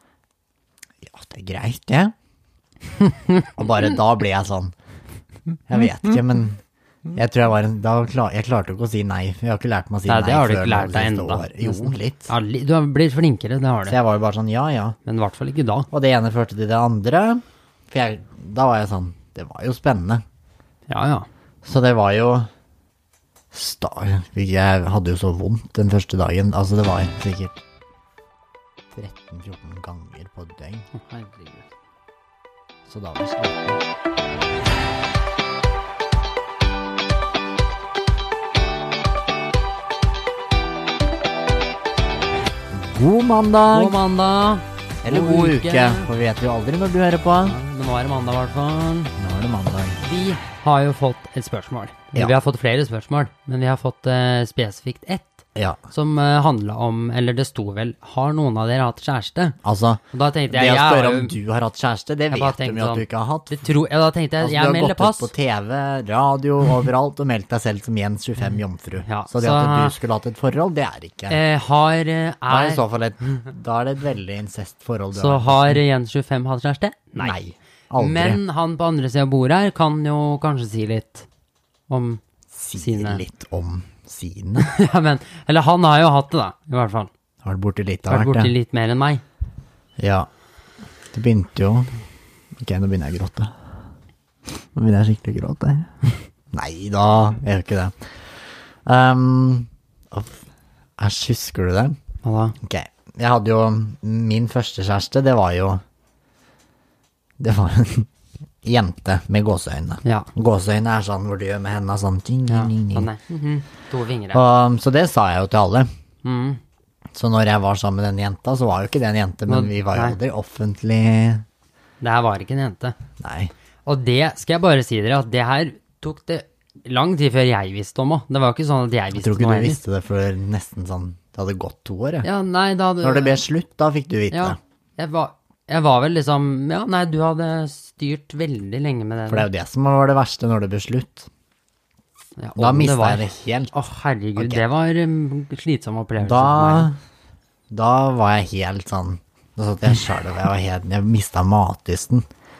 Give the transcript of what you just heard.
Ja, det er greit, det. Og bare da ble jeg sånn Jeg vet ikke, men jeg tror jeg var en da klar, Jeg klarte ikke å si nei. for Jeg har ikke lært meg å si nei. Nei, det har du før ikke nå lært det deg siste ennå. året. Jo, litt. Ja, li- du har blitt flinkere, det har Så du. jeg var jo bare sånn ja, ja. Men i hvert fall ikke da. Og det ene førte til det andre. For jeg, da var jeg sånn Det var jo spennende. Ja, ja. Så det var jo sta, Jeg hadde jo så vondt den første dagen. Altså, det var sikkert 13-14 ganger på et døgn. Å, Herregud. Så da var det slutt. God mandag! God mandag. Eller god uke. for vi vet jo aldri når du hører på. Ja, Nå var det mandag, i hvert fall. Nå er det mandag. Vi har jo fått et spørsmål. Ja. Vi har fått flere spørsmål, men vi har fått eh, spesifikt ett Ja, som uh, handla om, eller det sto vel, har noen av dere hatt kjæreste? altså Og da tenkte Det jeg, å jeg spørre har om jo, du har hatt kjæreste, det Jeg bare vet de tenkte jo at du sånn, ikke har hatt. det tror, ja, da tenkte jeg, Altså, jeg du har melder gått pass. ut på TV, radio, overalt og meldt deg selv som Jens 25 Jomfru. Mm. Ja, så det så- at du skulle hatt et forhold, det er det ikke. Eh, har, eh, Da er, det i er, så fall et, da er det et veldig incestforhold du så har. har Jens 25 hatt kjæreste? Nei. Aldri. Men han på andre sida av bordet her kan jo kanskje si litt om si sine. litt om sine. Ja, men Eller han har jo hatt det, da, i hvert fall. Har du borti litt av Vært hvert, borti det? litt mer enn meg. Ja. Det begynte jo Ok, nå begynner jeg å gråte. Nå begynner jeg skikkelig å gråte. Nei da, jeg gjør ikke det. Um, uff. Æsj, husker du det? Hva da? Ok, jeg hadde jo Min første kjæreste, det var jo Det var en jente med gåseøyne. Ja. Gåseøyne er sånn hvor du gjør med hendene sånn ting, ja ting, ting. sånn er. Mhm. To fingre. Og, Um, så det sa jeg jo til alle. Mm. Så når jeg var sammen med den jenta, så var jo ikke det en jente, men Nå- vi var jo nei. aldri offentlig Det her var ikke en jente. Nei. Og det skal jeg bare si dere, at det her tok det lang tid før jeg visste om òg. Det var jo ikke sånn at jeg Jeg visste tror noe ikke du heller. visste det før nesten sånn Det hadde gått to år, jeg. Ja, nei, da hadde Når det ble slutt, da fikk du vite ja, det. jeg, var, jeg var vel liksom Ja, nei, du hadde styrt veldig lenge med det. For det er jo det som var det verste når det ble slutt. ja, Da om mista var- jeg det helt. Å, herregud, Ok. det var um, slitsom opplevelse for Da, meg. da var jeg helt sånn Da satt jeg skjelv, jeg var helt Jeg mista matlysten.